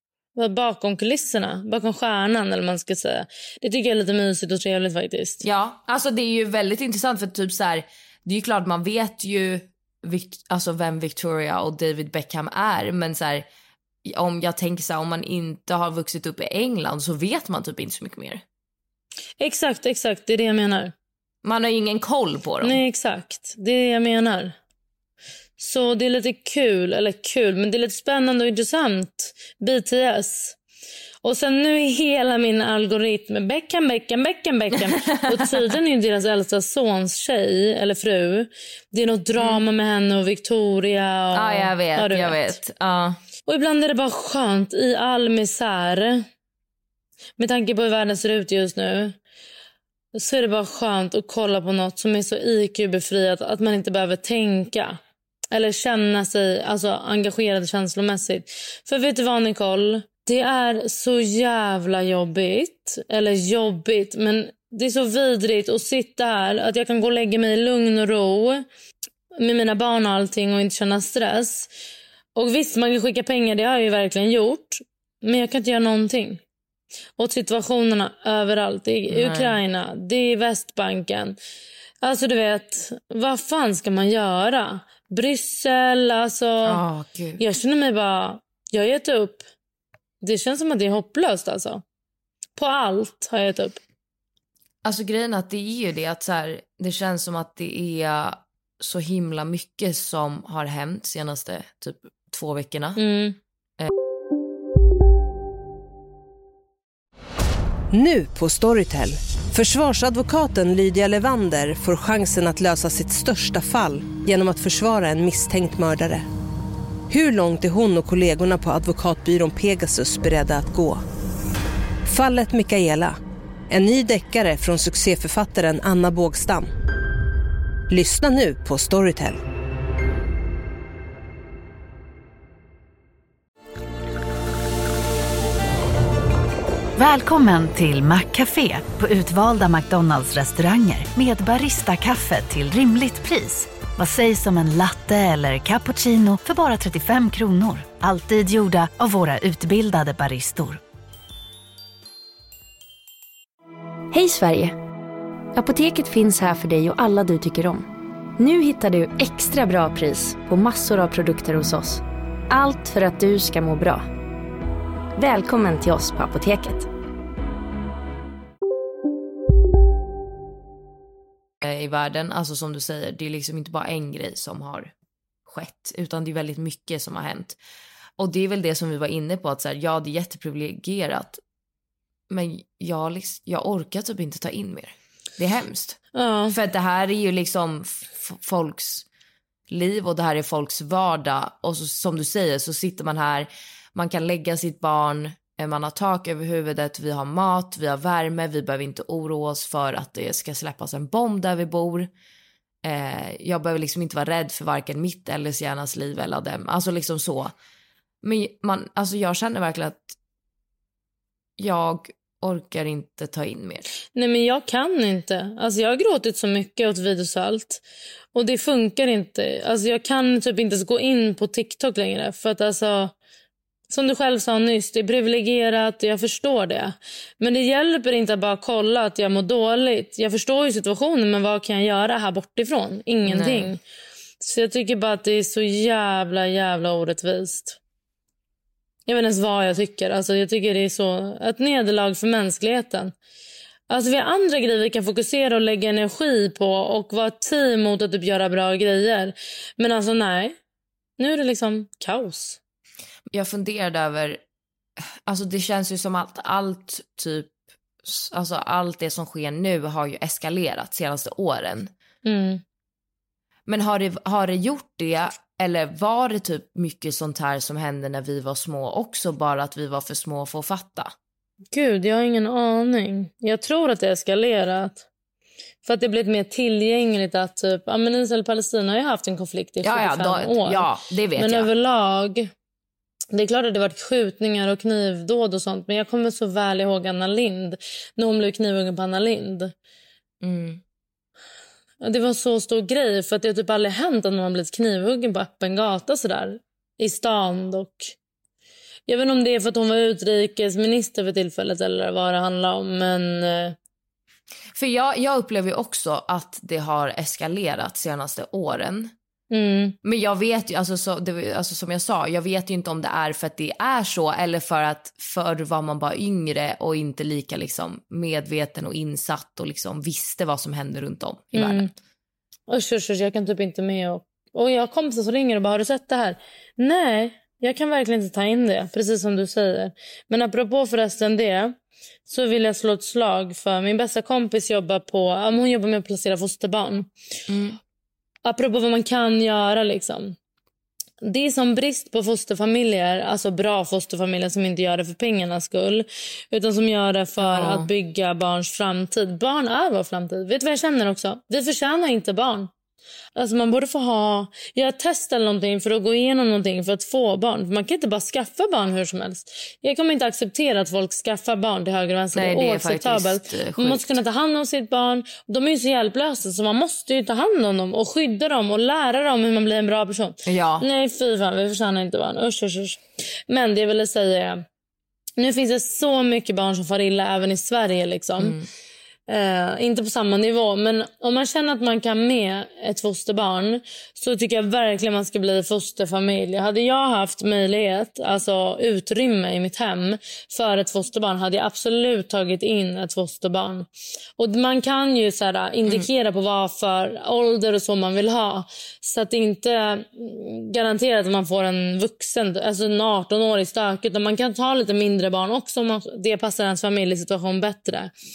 Bakom kulisserna, bakom stjärnan eller man ska säga. Det tycker jag är lite mysigt och trevligt faktiskt. Ja, alltså det är ju väldigt intressant för typ så här, det är ju klart man vet ju alltså vem Victoria och David Beckham är men så här, om jag tänker så här, om man inte har vuxit upp i England så vet man typ inte så mycket mer. Exakt, exakt. Det är det jag menar. Man har ju ingen koll på dem. Nej, exakt. Det är det jag menar. Så det är lite kul, eller kul, men det är lite spännande och intressant. BTS. Och sen nu är hela min algoritm Beckham, Beckham, Beckham, Beckham. och tydligen är deras äldsta sons tjej, eller fru. Det är något drama med henne och Victoria. Och, Ja, jag vet, Ja, jag vet. Ja. Och ibland är det bara skönt i all misär. Med tanke på hur världen ser ut just nu. Så är det bara skönt att kolla på något som är så IQ-befriat att man inte behöver tänka. Eller känna sig alltså, engagerad känslomässigt. För vet du vad Nicole? Det är så jävla jobbigt. Eller jobbigt, men det är så vidrigt att sitta här. Att jag kan gå och lägga mig i lugn och ro med mina barn och allting och inte känna stress. Och visst, man kan skicka pengar, det har jag ju verkligen gjort. Men jag kan inte göra någonting. Och situationerna överallt. Är Nej. Ukraina, det är Västbanken. Alltså du vet, vad fan ska man göra? Bryssel, alltså. Gud. Jag känner mig bara, jag har gett upp. Det känns som att det är hopplöst alltså. På allt har jag gett upp. Alltså grejen är att det är ju det att så här, det känns som att det är så himla mycket som har hänt senaste typ två veckorna. Mm. Nu på Storytel. Försvarsadvokaten Lydia Levander får chansen att lösa sitt största fall genom att försvara en misstänkt mördare. Hur långt är hon och kollegorna på advokatbyrån Pegasus beredda att gå? Fallet Mikaela. En ny deckare från succéförfattaren Anna Bågstam. Lyssna nu på Storytel. Välkommen till Maccafé på utvalda McDonalds restauranger med Baristakaffe till rimligt pris. Vad sägs om en latte eller cappuccino för bara 35 kronor? Alltid gjorda av våra utbildade baristor. Hej Sverige! Apoteket finns här för dig och alla du tycker om. Nu hittar du extra bra pris på massor av produkter hos oss. Allt för att du ska må bra. Välkommen till oss på Apoteket. eh, i världen. Alltså som du säger, det är liksom inte bara en grej som har skett, utan det är väldigt mycket som har hänt. Och det är väl det som vi var inne på, att så här, ja, det är jätteprivilegierat, men jag, liksom, jag orkar typ inte ta in mer. Det är hemskt. Ja. För att det här är ju liksom folks liv och det här är folks vardag. Och så, som du säger så sitter man här, man kan lägga sitt barn, eh, man har tak över huvudet, vi har mat, vi har värme, vi behöver inte oroa oss för att det ska släppas en bomb där vi bor. Eh, jag behöver liksom inte vara rädd för varken mitt eller Siennas liv eller dem. Alltså liksom så. Men man, alltså jag känner verkligen att jag orkar inte ta in mer. Nej men jag kan inte. Alltså jag har gråtit så mycket åt videosalt. Och det funkar inte. Alltså jag kan typ inte ens gå in på TikTok längre. För att alltså, som du själv sa nyss, det är privilegierat. Jag förstår det. Men det hjälper inte att bara kolla att jag mår dåligt. Jag förstår ju situationen, men vad kan jag göra här bortifrån? Ingenting. Nej. Så jag tycker bara att det är så jävla, jävla orättvist. Jag vet inte ens vad jag tycker. Alltså jag tycker det är så ett nederlag för mänskligheten. Alltså vi har andra grejer vi kan fokusera och lägga energi på och vara ett team mot att typ göra bra grejer. Men alltså nej. Nu är det liksom kaos. Jag funderade över alltså det känns ju som att allt typ, alltså allt det som sker nu har ju eskalerat senaste åren. Mm. Men har det, har det gjort det eller var det typ mycket sånt här som hände när vi var små också, bara att vi var för små för att fatta? Gud, jag har ingen aning. Jag tror att det har eskalerat. För att det blivit mer tillgängligt att typ, ja men Israel och Palestina har ju haft en konflikt i 45 Ja, ja, då, år. ja det vet men jag. överlag, det är klart att det varit skjutningar och knivdåd och sånt. Men jag kommer så väl ihåg Anna Lind, när hon blev knivhuggen på Anna Lind. Mm. Det var en så stor grej för att det har typ aldrig hänt att någon blivit knivhuggen på öppen gata sådär. I stan och... Jag vet inte om det är för att hon var utrikesminister för tillfället eller vad det handlar om men... eh, För jag, jag upplever också att det har eskalerat senaste åren. Mm. Men jag vet ju, alltså, så, det, alltså som jag sa, jag vet ju inte om det är för att det är så eller för att förr var man bara yngre och inte lika liksom medveten och insatt och liksom visste vad som hände runt om i Mm. världen. Usch, usch, usch, jag kan typ inte med. Och, och jag har kompisar som ringer och bara, har du sett det här? Nej, jag kan verkligen inte ta in det, precis som du säger. Men apropå förresten det, så vill jag slå ett slag för min bästa kompis jobbar på, hon jobbar med att placera fosterbarn. Mm. Apropå vad man kan göra liksom. Det är som brist på fosterfamiljer, alltså bra fosterfamiljer som inte gör det för pengarnas skull utan som gör det för Ja. att bygga barns framtid. Barn är vår framtid. Vet du vad jag känner också? Vi förtjänar inte barn. Alltså man borde få ha, göra test eller någonting för att gå igenom någonting för att få barn. Man kan inte bara skaffa barn hur som helst. Jag kommer inte acceptera att folk skaffar barn till höger och vänster. Nej, det är oacceptabelt. man måste kunna ta hand om sitt barn. De är ju så hjälplösa så man måste ju ta hand om dem och skydda dem och lära dem hur man blir en bra person. Ja. Nej, fy fan. Vi förtjänar inte barn. Usch, usch, usch. Men det jag ville säga är... Nu finns det så mycket barn som far illa även i Sverige. liksom. Eh, inte på samma nivå, men om man känner att man kan med ett fosterbarn så tycker jag verkligen man ska bli fosterfamilj. Hade jag haft möjlighet, alltså utrymme i mitt hem för ett fosterbarn hade jag absolut tagit in ett fosterbarn. Och Man kan ju så här, indikera på vad för ålder och så man vill ha. Så att det inte mm, garanterat att man får en vuxen, alltså en 18-årig stök. Utan man kan ta lite mindre barn också om det passar ens familjesituation bättre.